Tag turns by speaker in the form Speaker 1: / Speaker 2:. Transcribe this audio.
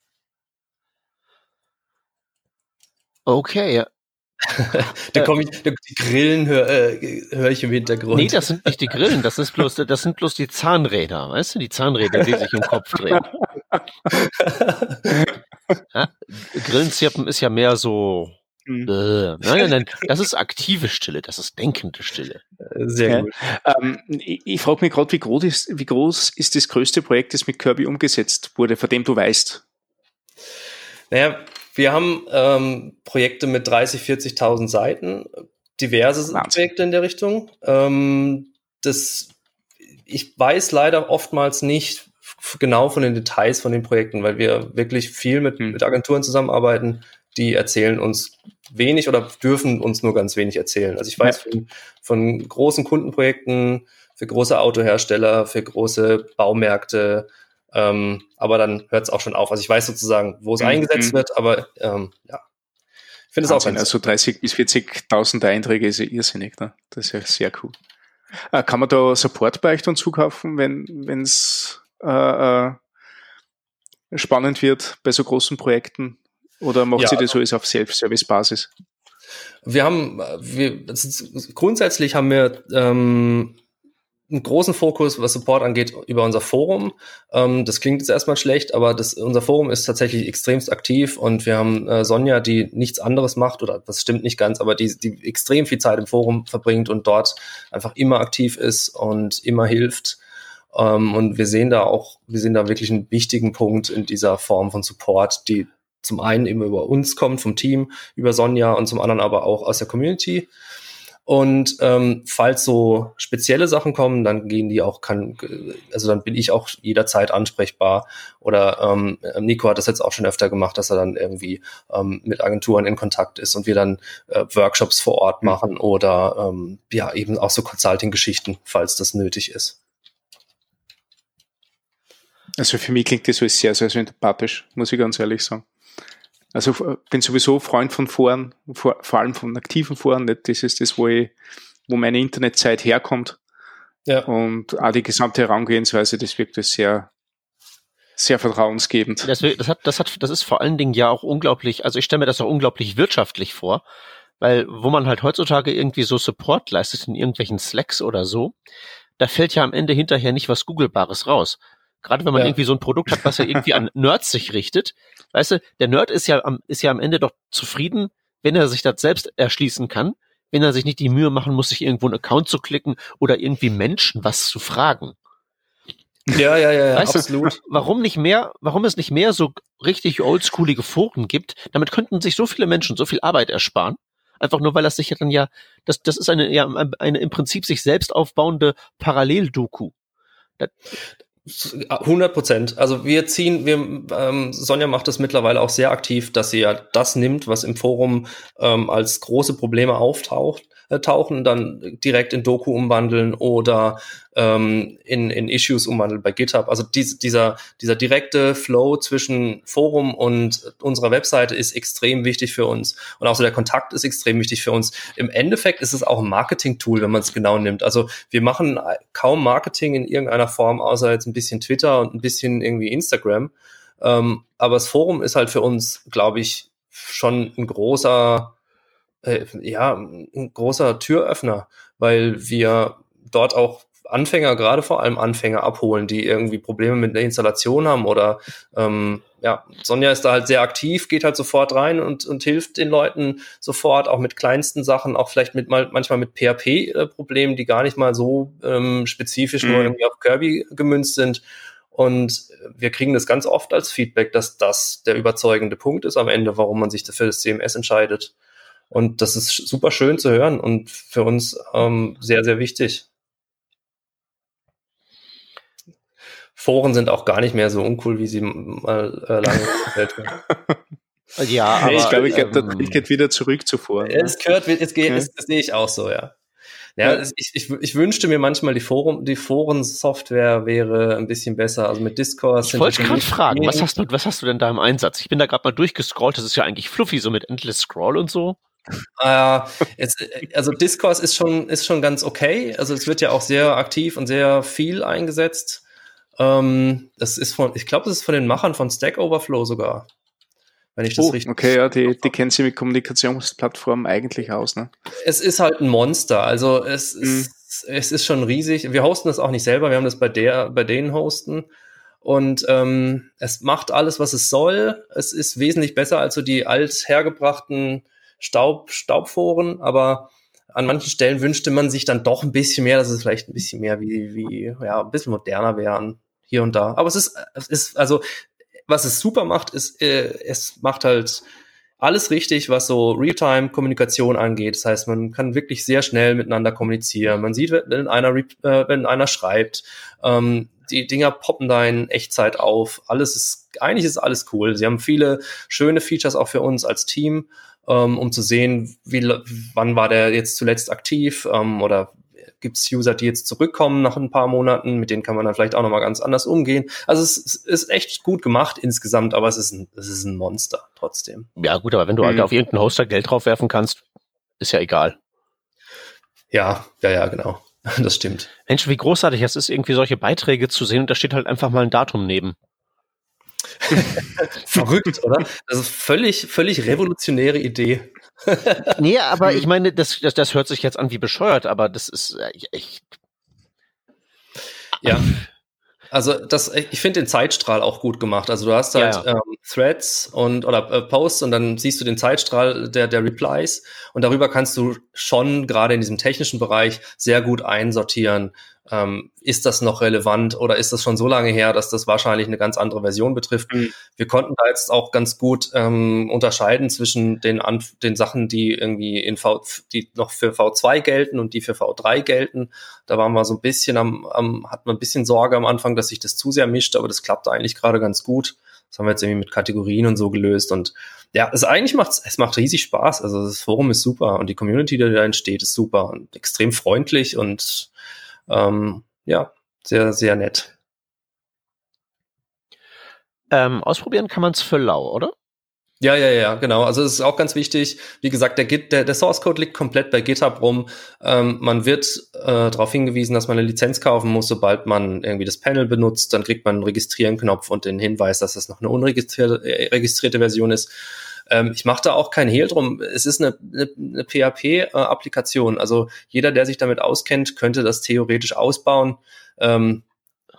Speaker 1: Okay.
Speaker 2: da komme ich, die Grillen höre äh, hör ich im Hintergrund.
Speaker 1: Nee, das sind nicht die Grillen, das ist bloß, das sind bloß die Zahnräder, weißt du, die Zahnräder, die sich im Kopf drehen. ja, Grillenzirpen ist ja mehr so. Mhm. Äh, nein, nein, nein, das ist aktive Stille, das ist denkende Stille.
Speaker 3: Sehr ja. gut. Ähm, ich, ich frage mich gerade, wie groß ist, wie groß ist das größte Projekt, das mit Kirby umgesetzt wurde, von dem du weißt?
Speaker 2: Naja, Wir haben ähm, Projekte mit 30, 40.000 Seiten, diverse Wahnsinn. Projekte in der Richtung. Ähm, das, ich weiß leider oftmals nicht genau von den Details von den Projekten, weil wir wirklich viel mit, hm. mit Agenturen zusammenarbeiten, die erzählen uns wenig oder dürfen uns nur ganz wenig erzählen. Also ich weiß ja. von, von großen Kundenprojekten, für große Autohersteller, für große Baumärkte, ähm, aber dann hört es auch schon auf. Also ich weiß sozusagen, wo es mhm. eingesetzt wird, aber ähm, ja.
Speaker 3: Ich finde es auch ganz Also 30 bis 40.000 Einträge ist ja irrsinnig, ne? Das ist ja sehr cool. Äh, kann man da Support bei euch dann zukaufen, wenn es äh, äh, spannend wird bei so großen Projekten? Oder macht ja, sie das alles auf Self-Service-Basis?
Speaker 2: Wir haben, wir, grundsätzlich haben wir ähm, einen großen Fokus, was Support angeht, über unser Forum. Ähm, das klingt jetzt erstmal schlecht, aber das, unser Forum ist tatsächlich extremst aktiv und wir haben äh, Sonja, die nichts anderes macht, oder das stimmt nicht ganz, aber die, die extrem viel Zeit im Forum verbringt und dort einfach immer aktiv ist und immer hilft. Ähm, und wir sehen da auch, wir sehen da wirklich einen wichtigen Punkt in dieser Form von Support, die zum einen eben über uns kommt, vom Team, über Sonja und zum anderen aber auch aus der Community. Und ähm, falls so spezielle Sachen kommen, dann gehen die auch, kann, also dann bin ich auch jederzeit ansprechbar. Oder ähm, Nico hat das jetzt auch schon öfter gemacht, dass er dann irgendwie ähm, mit Agenturen in Kontakt ist und wir dann äh, Workshops vor Ort mhm. machen oder ähm, ja eben auch so Consulting-Geschichten, falls das nötig ist.
Speaker 3: Also für mich klingt das alles sehr, sehr sympathisch, muss ich ganz ehrlich sagen. Also äh, bin sowieso Freund von Foren, vor, vor allem von aktiven Foren. Nicht? Das ist das, wo, ich, wo meine Internetzeit herkommt. Ja. Und auch die gesamte Herangehensweise, das wirkt sehr, sehr vertrauensgebend.
Speaker 1: Das, das, hat, das, hat, das ist vor allen Dingen ja auch unglaublich, also ich stelle mir das auch unglaublich wirtschaftlich vor, weil wo man halt heutzutage irgendwie so Support leistet in irgendwelchen Slacks oder so, da fällt ja am Ende hinterher nicht was Googlebares raus. Gerade wenn man ja. irgendwie so ein Produkt hat, was ja irgendwie an Nerds sich richtet. Weißt du, der Nerd ist ja am, ist ja am Ende doch zufrieden, wenn er sich das selbst erschließen kann, wenn er sich nicht die Mühe machen muss, sich irgendwo einen Account zu klicken oder irgendwie Menschen was zu fragen.
Speaker 2: Ja, ja, ja, ja
Speaker 1: weißt absolut. Du, warum nicht mehr, warum es nicht mehr so richtig oldschoolige Foren gibt? Damit könnten sich so viele Menschen so viel Arbeit ersparen. Einfach nur, weil das sich ja dann ja, das, das ist eine, ja, eine im Prinzip sich selbst aufbauende Paralleldoku.
Speaker 2: 100 Prozent. Also wir ziehen, wir, ähm, Sonja macht das mittlerweile auch sehr aktiv, dass sie ja das nimmt, was im Forum ähm, als große Probleme auftaucht äh, tauchen, dann direkt in Doku umwandeln oder ähm, in, in Issues umwandeln bei GitHub. Also dies, dieser, dieser direkte Flow zwischen Forum und unserer Webseite ist extrem wichtig für uns. Und auch so der Kontakt ist extrem wichtig für uns. Im Endeffekt ist es auch ein Marketing-Tool, wenn man es genau nimmt. Also wir machen kaum Marketing in irgendeiner Form, außer jetzt ein bisschen Twitter und ein bisschen irgendwie Instagram. Ähm, aber das Forum ist halt für uns, glaube ich, schon ein großer äh, ja, ein großer Türöffner, weil wir dort auch Anfänger, gerade vor allem Anfänger abholen, die irgendwie Probleme mit der Installation haben oder ähm, ja, Sonja ist da halt sehr aktiv, geht halt sofort rein und, und hilft den Leuten sofort, auch mit kleinsten Sachen, auch vielleicht mit mal manchmal mit PHP-Problemen, die gar nicht mal so ähm, spezifisch mhm. nur irgendwie auf Kirby gemünzt sind. Und wir kriegen das ganz oft als Feedback, dass das der überzeugende Punkt ist am Ende, warum man sich für das CMS entscheidet. Und das ist super schön zu hören und für uns ähm, sehr, sehr wichtig. Foren sind auch gar nicht mehr so uncool, wie sie mal äh, lange gestellt werden.
Speaker 3: Ja, aber ich glaube, ich glaube, ähm, das geht wieder zurück zu Foren.
Speaker 2: Es gehört, es geht, das, das sehe ich auch so, ja. Ja, ja. Ich, ich, ich wünschte mir manchmal, die Forum, die Forensoftware wäre ein bisschen besser. Also mit Discord.
Speaker 1: Ich wollte gerade fragen, was hast du, was hast du denn da im Einsatz? Ich bin da gerade mal durchgescrollt. Das ist ja eigentlich fluffy, so mit Endless Scroll und so.
Speaker 2: Äh, jetzt, also Discourse ist schon, ist schon ganz okay. Also es wird ja auch sehr aktiv und sehr viel eingesetzt. Ähm, das ist von, ich glaube, das ist von den Machern von Stack Overflow sogar.
Speaker 3: Wenn ich das oh, richtig Okay, ja, die, die kennen sie mit Kommunikationsplattformen eigentlich aus, ne?
Speaker 2: Es ist halt ein Monster. Also es, mhm. ist, es ist schon riesig. Wir hosten das auch nicht selber, wir haben das bei der, bei denen hosten. Und ähm, es macht alles, was es soll. Es ist wesentlich besser als so die althergebrachten Staub, Staubforen, aber an manchen Stellen wünschte man sich dann doch ein bisschen mehr, dass es vielleicht ein bisschen mehr wie, wie ja, ein bisschen moderner wären, hier und da. Aber es ist, es ist, also, was es super macht, ist, äh, es macht halt alles richtig, was so Realtime-Kommunikation angeht. Das heißt, man kann wirklich sehr schnell miteinander kommunizieren. Man sieht, wenn einer, äh, wenn einer schreibt, ähm, die Dinger poppen da in Echtzeit auf. Alles ist, eigentlich ist alles cool. Sie haben viele schöne Features auch für uns als Team, ähm, um zu sehen, wie, wann war der jetzt zuletzt aktiv ähm, oder gibt es User, die jetzt zurückkommen nach ein paar Monaten, mit denen kann man dann vielleicht auch nochmal ganz anders umgehen. Also es, es, ist echt gut gemacht insgesamt, aber es ist ein, es ist ein Monster trotzdem.
Speaker 1: Ja gut, aber wenn du halt mhm. halt auf irgendeinen Hoster Geld draufwerfen kannst, ist ja egal.
Speaker 2: Ja, ja, ja, genau. Das stimmt.
Speaker 1: Mensch, wie großartig es ist, irgendwie solche Beiträge zu sehen und da steht halt einfach mal ein Datum neben.
Speaker 2: Verrückt, oder? Das ist völlig, völlig revolutionäre Idee.
Speaker 1: nee, aber ich meine, das, das, das hört sich jetzt an wie bescheuert, aber das ist äh, echt.
Speaker 2: Ja. Also das, ich finde den Zeitstrahl auch gut gemacht. Also du hast halt ja, ja. Ähm, Threads und oder äh, Posts und dann siehst du den Zeitstrahl der der Replies und darüber kannst du schon gerade in diesem technischen Bereich sehr gut einsortieren, ähm, ist das noch relevant oder ist das schon so lange her, dass das wahrscheinlich eine ganz andere Version betrifft? Mhm. Wir konnten da jetzt auch ganz gut ähm, unterscheiden zwischen den, Anf den Sachen, die irgendwie in V, die noch für V2 gelten und die für V3 gelten. Da waren wir so ein bisschen am, am hat man ein bisschen Sorge am Anfang, dass sich das zu sehr mischt, aber das klappt eigentlich gerade ganz gut. Das haben wir jetzt irgendwie mit Kategorien und so gelöst und ja, es eigentlich macht es macht riesig Spaß. Also das Forum ist super und die Community, die da entsteht, ist super und extrem freundlich und ähm, ja, sehr, sehr nett.
Speaker 1: Ähm, ausprobieren kann man es für lau, oder?
Speaker 2: Ja, ja, ja, genau. Also es ist auch ganz wichtig. Wie gesagt, der, Git, der, der Source Code liegt komplett bei GitHub rum. Ähm, man wird äh, darauf hingewiesen, dass man eine Lizenz kaufen muss, sobald man irgendwie das Panel benutzt. Dann kriegt man einen Registrieren-Knopf und den Hinweis, dass das noch eine unregistrierte äh, Version ist. Ähm, ich mache da auch kein Hehl drum. Es ist eine, eine, eine PHP-Applikation. Also jeder, der sich damit auskennt, könnte das theoretisch ausbauen. Ähm,